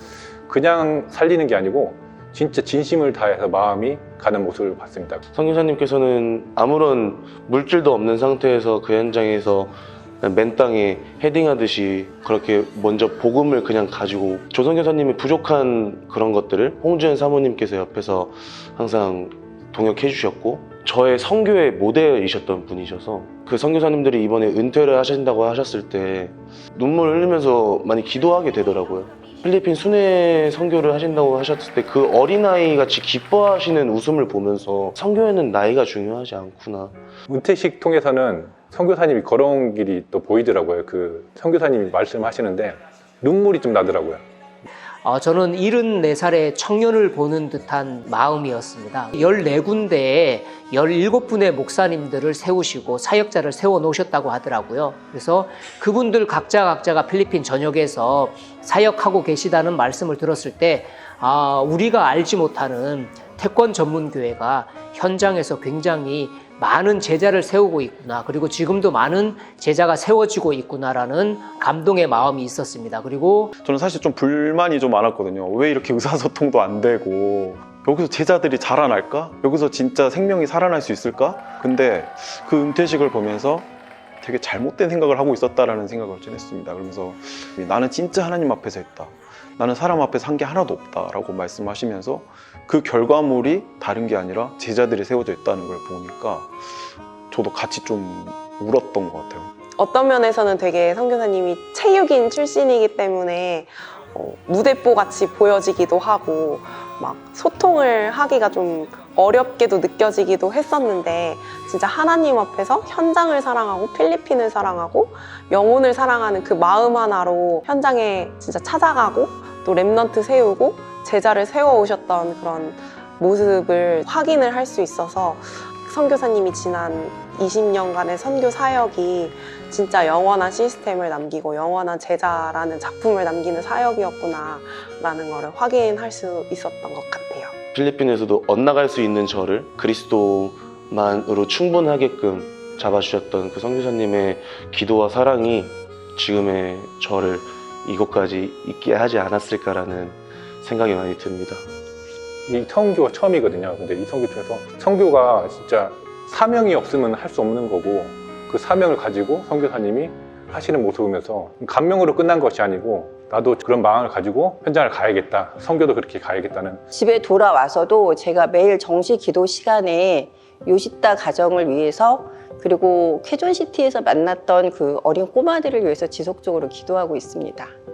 그냥 살리는 게 아니고 진짜 진심을 다해서 마음이 가는 모습을 봤습니다. 선교사님께서는 아무런 물질도 없는 상태에서 그 현장에서 맨 땅에 헤딩하듯이 그렇게 먼저 복음을 그냥 가지고 조선교사님이 부족한 그런 것들을 홍주연 사모님께서 옆에서 항상 동역해 주셨고 저의 성교의 모델이셨던 분이셔서 그 선교사님들이 이번에 은퇴를 하신다고 하셨을 때 눈물 흘리면서 많이 기도하게 되더라고요. 필리핀 순회 선교를 하신다고 하셨을 때 그 어린아이 같이 기뻐하시는 웃음을 보면서 선교에는 나이가 중요하지 않구나. 은퇴식 통해서는 선교사님이 걸어온 길이 또 보이더라고요. 그 선교사님이 말씀하시는데 눈물이 좀 나더라고요. 어, 저는 74살의 청년을 보는 듯한 마음이었습니다. 14군데에 17분의 목사님들을 세우시고 사역자를 세워 놓으셨다고 하더라고요. 그래서 그분들 각자 각자가 필리핀 전역에서 사역하고 계시다는 말씀을 들었을 때, 아, 우리가 알지 못하는 태권 전문 교회가 현장에서 굉장히 많은 제자를 세우고 있구나. 그리고 지금도 많은 제자가 세워지고 있구나라는 감동의 마음이 있었습니다. 그리고 저는 사실 좀 불만이 좀 많았거든요. 왜 이렇게 의사소통도 안 되고 여기서 제자들이 자라날까? 여기서 진짜 생명이 살아날 수 있을까? 근데 그 은퇴식을 보면서 되게 잘못된 생각을 하고 있었다라는 생각을 좀 했습니다. 그러면서 나는 진짜 하나님 앞에서 했다. 나는 사람 앞에서 한게 하나도 없다라고 말씀하시면서 그 결과물이 다른 게 아니라 제자들이 세워져 있다는 걸 보니까 저도 같이 좀 울었던 것 같아요. 어떤 면에서는 되게 선교사님이 체육인 출신이기 때문에 어, 무대뽀 같이 보여지기도 하고 막 소통을 하기가 좀 어렵게도 느껴지기도 했었는데 진짜 하나님 앞에서 현장을 사랑하고 필리핀을 사랑하고 영혼을 사랑하는 그 마음 하나로 현장에 진짜 찾아가고 또 랩넌트 세우고 제자를 세워오셨던 그런 모습을 확인을 할 수 있어서 선교사님이 지난 20년간의 선교 사역이 진짜 영원한 시스템을 남기고 영원한 제자라는 작품을 남기는 사역이었구나라는 것을 확인할 수 있었던 것 같아요. 필리핀에서도 엇나갈 수 있는 저를 그리스도만으로 충분하게끔 잡아주셨던 그 선교사님의 기도와 사랑이 지금의 저를 이곳까지 있게 하지 않았을까라는 생각이 많이 듭니다. 이 성교가 처음이거든요. 근데 이 성교 중에서 성교가 진짜 사명이 없으면 할 수 없는 거고 그 사명을 가지고 선교사님이 하시는 모습을 보면서 감명으로 끝난 것이 아니고 나도 그런 마음을 가지고 현장을 가야겠다. 성교도 그렇게 가야겠다는 집에 돌아와서도 제가 매일 정시 기도 시간에 요시다 가정을 위해서 그리고 쾌존시티에서 만났던 그 어린 꼬마들을 위해서 지속적으로 기도하고 있습니다.